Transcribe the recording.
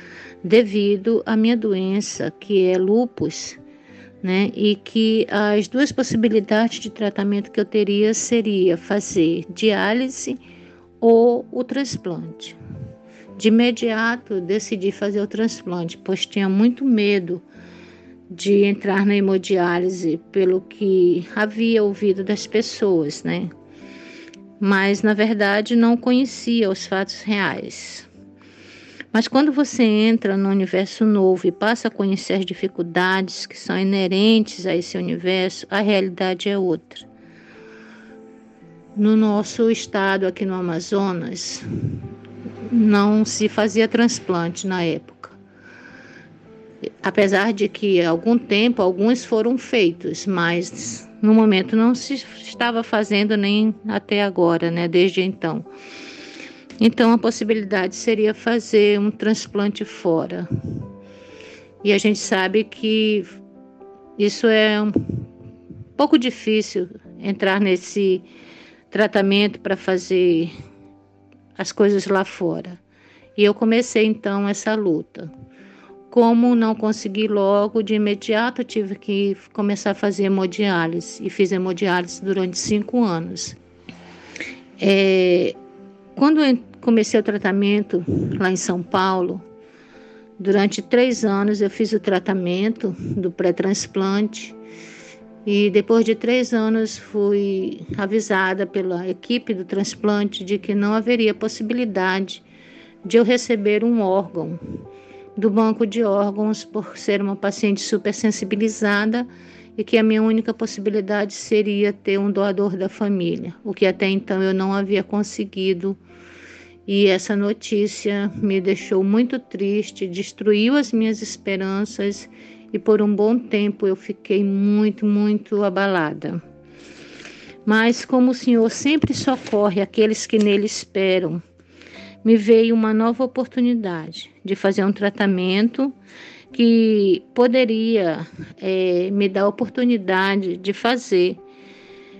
devido à minha doença, que é lupus, né? E que as duas possibilidades de tratamento que eu teria seria fazer diálise ou o transplante. De imediato decidi fazer o transplante, pois tinha muito medo de entrar na hemodiálise pelo que havia ouvido das pessoas, né? Mas na verdade não conhecia os fatos reais. Mas quando você entra no universo novo e passa a conhecer as dificuldades que são inerentes a esse universo, a realidade é outra. No nosso estado aqui no Amazonas, não se fazia transplante na época. Apesar de que há algum tempo alguns foram feitos, mas no momento não se estava fazendo nem até agora, né, desde então. Então a possibilidade seria fazer um transplante fora. E a gente sabe que isso é um pouco difícil entrar nesse tratamento para fazer as coisas lá fora. E eu comecei então essa luta. Como não consegui logo, de imediato tive que começar a fazer hemodiálise. E fiz hemodiálise durante cinco anos. É, quando eu comecei o tratamento lá em São Paulo, durante três anos eu fiz o tratamento do pré-transplante. E depois de três anos fui avisada pela equipe do transplante de que não haveria possibilidade de eu receber um órgão do banco de órgãos por ser uma paciente supersensibilizada e que a minha única possibilidade seria ter um doador da família, o que até então eu não havia conseguido. E essa notícia me deixou muito triste, destruiu as minhas esperanças e por um bom tempo eu fiquei muito, muito abalada. Mas como o Senhor sempre socorre aqueles que nele esperam, me veio uma nova oportunidade de fazer um tratamento que poderia é, me dar a oportunidade de fazer